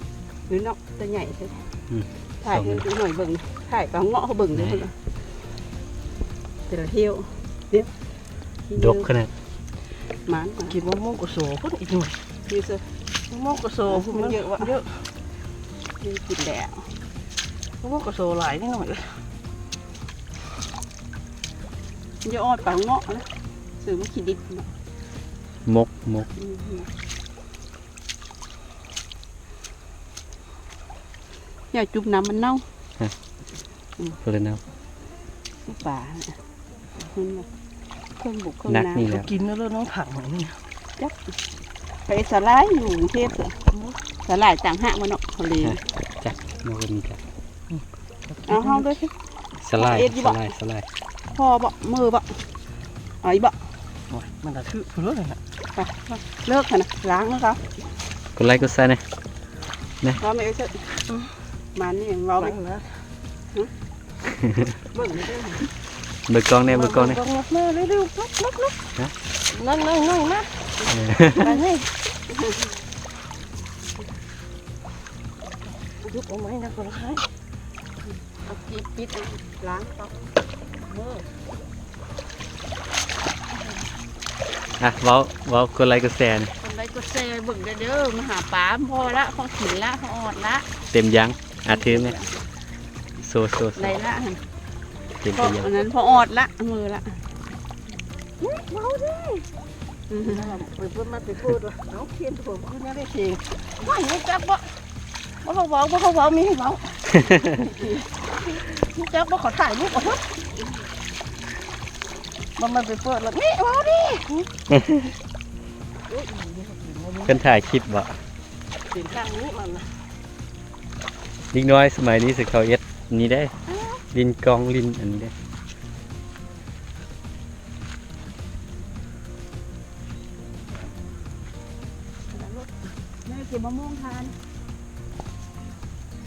หรือเนาะตัวใหญ่ใช่ไหมอืมถ่ายให้ดูหน่อยเบิ่งถ่ายกับเงาะเขาเบิ่งเลยไหนเพิ่นน่ะแต่ละเที่ยวเดี๋ยวำดกขนาดหมันมากินมะม่วงกระโสพุ่นอีกหน่อยดูสิ มะม่วงกระโสพุ่นมันเยอะวะเยอะดูกินแล้วมะม่วงกระโสหลายนิดหน่อยเลยมันจะอ้อยปลาเงาะนะซื้อมาขีดดิบเนาะมกมกอืมอย่าจุบน้ำมันเน่าเพื่อนเอาป่าน่ะมันแบบเครื่องบุกเครื่องนักน้ำนี่แหละกินแล้วเริ่มน้องถังนี่จัก ไปสลายอยู่กรุงเทพเหรอสลายต่างหากมันเนาะเขาเลยจักมกมีกันเอาห้องด้วยสิสไลด์เอ็ดอยู่สบ่ไลด์สไลด์พ่อบ่มือบ่เอาอีบ่โอ้ยมันจะถือถือเลยนะไปไปเลิกเถอะนะล้างแล้วครับกดไลค์กดแชร์นะเราไม่เอาเถอะมันนี่เราไปนั่งนะเบิ่งไม่ได้เบิกกล้องแน่เบิกกล้องแน่มามาเร็วๆลุกลุกลุกฮะนั่งนั่งนั่งนะ ไปนี่ยุบเอาไหมนะคนขายเอาปิดปิดเอาล้างต่อเมืออะเว้าเว้ากดไลค์กดแชร์นะคนใดก็เซ่เบิ่งเด้อมาหาปลาพอละพอขินละพอออดละเต็มยังอะถือไหมโซโซโซไรละหั่นเต็มพไปยังอันนั้นพอออดละมือละเบาดิ ไปพูดมาไปพูดว่าเอาเขียนผมขึ้นมาได้เองว่าอย่างนี้จับบ่บ่เขาเว้าบ่เขาเว้ามีให้เว้านี่จับบ่ขอถ่ายรูปก่อนเถอะมันมันไปเปิดแล้วนี่เว้าดิเพิ่นถ่ายคลิปบ่สินข้างนี้มันนะลิงน้อยสมัยนี้สิเขาเอ็ดนี่ได้ ลินกองลินอันนี้ได้ ก็บมะม่วงทาน